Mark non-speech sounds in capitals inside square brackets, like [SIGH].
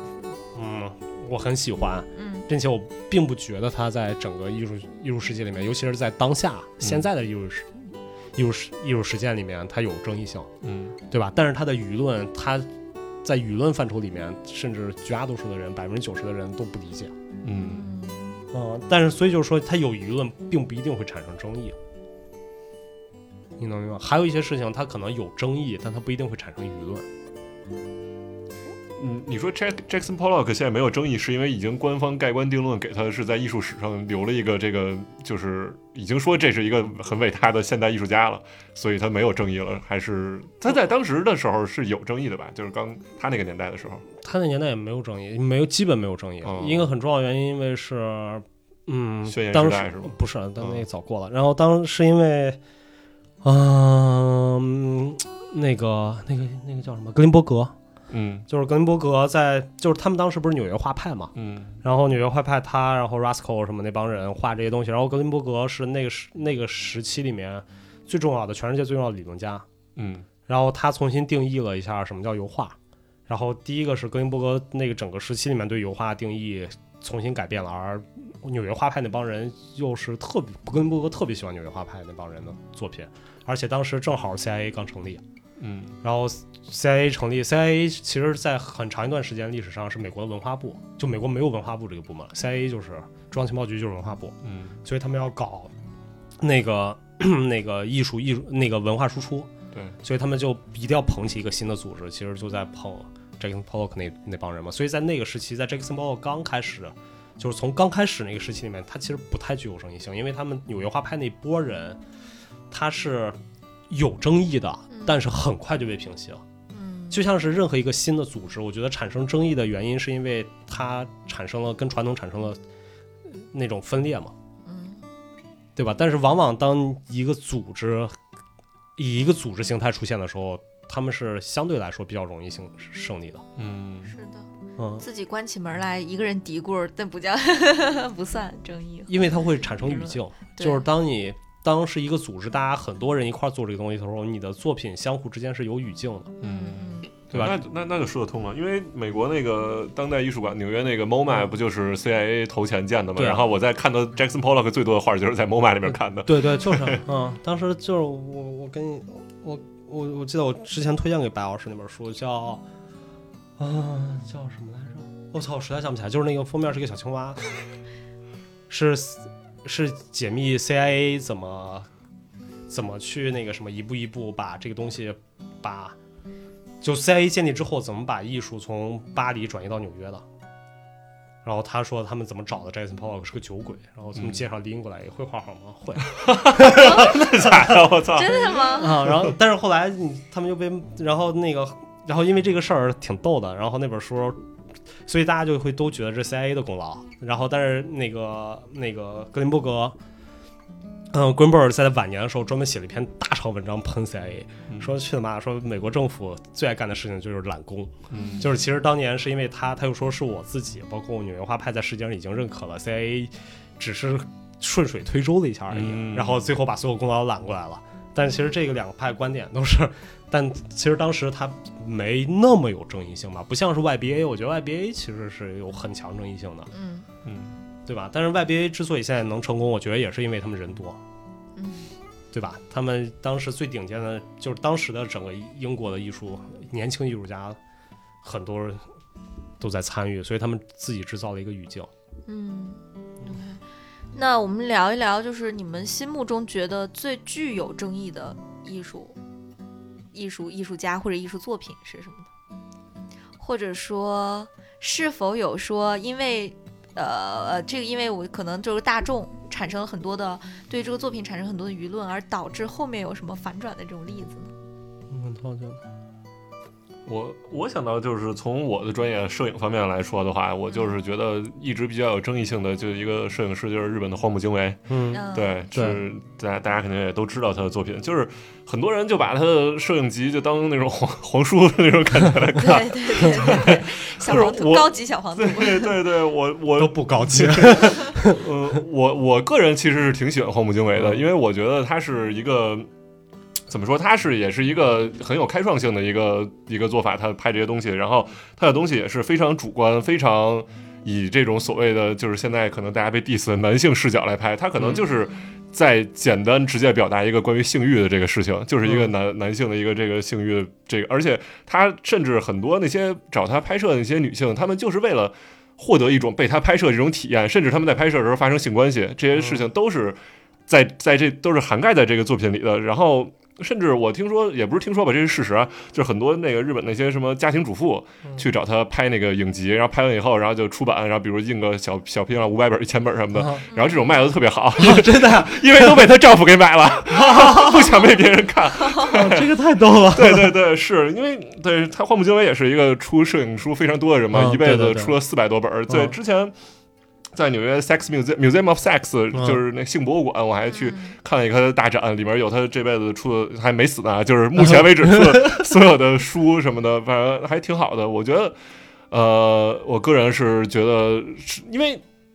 嗯我很喜欢，嗯并且我并不觉得他在整个艺术艺术世界里面，尤其是在当下现在的艺术世、艺术世艺术实践里面，它有争议性，嗯？嗯对吧？但是它的舆论，它在舆论范畴里面，甚至绝大多数的人，百分之九十的人都不理解。嗯嗯，嗯，但是所以就是说，它有舆论，并不一定会产生争议。你能明白吗？还有一些事情，它可能有争议，但它不一定会产生舆论。嗯，你说 Jack Jackson Pollock 现在没有争议，是因为已经官方盖棺定论，给他是在艺术史上留了一个这个，就是已经说这是一个很伟大的现代艺术家了，所以他没有争议了。还是 [LAUGHS] 他在当时的时候是有争议的吧？就是刚他那个年代的时候，他那年代也没有争议，没有基本没有争议。嗯一个很重要的原因，因为是，嗯，宣言当时时代是吗？不是，但那嗯早过了。然后当是因为，呃嗯、那个那个那个叫什么格林伯格，嗯就是格林伯格在，就是他们当时不是纽约画派嘛，嗯然后纽约画派他，然后 Rascal 什么那帮人画这些东西，然后格林伯格是那个时那个时期里面最重要的，全世界最重要的理论家。嗯然后他重新定义了一下什么叫油画。然后第一个是格林伯格那个整个时期里面对油画的定义重新改变了，而纽约画派那帮人又是特别格林伯格特别喜欢纽约画派那帮人的作品，而且当时正好 CIA 刚成立，嗯然后 CIA 成立，CIA 其实在很长一段时间历史上是美国的文化部，就美国没有文化部这个部门了，CIA 就是中央情报局就是文化部，嗯所以他们要搞那个 [CLEARS THROAT] 那个艺术艺术那个文化输出，对，所以他们就一定要捧起一个新的组织，其实就在捧 Jackson Pollock 那那帮人嘛。所以在那个时期，在 Jackson Pollock 刚开始，就是从刚开始那个时期里面，他其实不太具有争议性，因为他们纽约画派那波人，他是有争议的嗯，但是很快就被平息了。嗯就像是任何一个新的组织，我觉得产生争议的原因是因为它产生了跟传统产生了呃那种分裂嘛。嗯对吧？但是往往当一个组织以一个组织形态出现的时候，他们是相对来说比较容易胜胜利的。嗯是的，嗯，自己关起门来一个人嘀咕，但不叫 [LAUGHS] 不算争议。因为它会产生语境，对就是当你当是一个组织，大家很多人一块儿做这个东西的时候，你的作品相互之间是有语境的。嗯。嗯对吧那那那就说得通了，因为美国那个当代艺术馆，纽约那个 MoMA 不就是 CIA 投钱建的吗？对啊然后我在看到 Jackson Pollock 最多的画就是在 MoMA 里面看 [LAUGHS] 的。对对，就是，嗯，当时就是我我跟你我我我记得我之前推荐给白老师那本书叫，啊、叫什么来着？我操，我实在想不起来，就是那个封面是一个小青蛙，是是解密 CIA 怎么怎么去那个什么一步一步把这个东西把。就 CIA 建立之后，怎么把艺术从巴黎转移到纽约的？然后他说他们怎么找的 Jackson Pollock 是个酒鬼，然后从嗯街上拎过来，会画画吗？会，假的，我操！真的吗？啊，然后但是后来你他们就被，然后那个，然后因为这个事儿挺逗的，然后那本书，所以大家就会都觉得这 CIA 的功劳。然后但是那个那个格林伯格，嗯，格林伯格在他晚年的时候专门写了一篇大长文章喷 CIA，嗯说去他妈说美国政府最爱干的事情就是揽功，嗯就是其实当年是因为他，他又说是我自己，包括纽约画派在世界上已经认可了 CIA，只是。顺水推舟了一下而已，嗯然后最后把所有功劳揽过来了。但其实这个两派观点都是，但其实当时他没那么有争议性吧，不像是 YBA，我觉得 YBA 其实是有很强争议性的，嗯嗯，对吧？但是 YBA 之所以现在能成功，我觉得也是因为他们人多，嗯，对吧？他们当时最顶尖的，就是当时的整个英国的艺术年轻艺术家，很多都在参与，所以他们自己制造了一个语境。嗯，OK。那我们聊一聊，就是你们心目中觉得最具有争议的艺术、艺术艺术家或者艺术作品是什么呢？或者说，是否有说因为呃呃，这个因为我可能就是大众产生了很多的对这个作品产生很多的舆论，而导致后面有什么反转的这种例子呢？嗯，涛觉得，我我想到就是从我的专业摄影方面来说的话，我就是觉得一直比较有争议性的就一个摄影师就是日本的荒木经惟，嗯，嗯，，对，对是大家大家肯定也都知道他的作品，就是很多人就把他的摄影集就当那种 [LAUGHS] 黄黄书的那种感觉来对看。对对对 [LAUGHS] 对，小黄就是图，我高级小黄 [LAUGHS] 图对，对对对，我都我不高级。呃我我个人其实是挺喜欢荒木经惟的，嗯因为我觉得他是一个怎么说，他是也是一个很有开创性的一个一个做法，他拍这些东西，然后他的东西也是非常主观，非常以这种所谓的就是现在可能大家被 diss 的男性视角来拍，他可能就是。再简单直接表达一个关于性欲的这个事情，就是一个男、男性的一个这个性欲的这个，而且他甚至很多那些找他拍摄的那些女性，她们就是为了获得一种被他拍摄的这种体验，甚至他们在拍摄的时候发生性关系，这些事情都是在在这都是涵盖在这个作品里的。然后，甚至我听说也不是听说吧，这是事实啊，就是很多那个日本那些什么家庭主妇嗯去找他拍那个影集，然后拍完以后，然后就出版，然后比如印个小小批量五百本、一千本什么的，啊然后这种卖的特别好， [LAUGHS] 真的啊 [LAUGHS] 呀、因为都被她丈夫给买了， [LAUGHS] 不想被别人看。哦这个太逗了。对对对，是因为对他荒木经惟也是一个出摄影书非常多的人嘛，嗯一辈对对子对出了四百多本儿。对，嗯之前在纽约 Sex Museum Museum of Sex，、嗯就是那性博物馆，我还去嗯看了一个他的大展，里面有他这辈子出的还没死呢，就是目前为止出的 [LAUGHS] 所有的书什么的，反正还挺好的。我觉得，呃，我个人是觉得是，因为。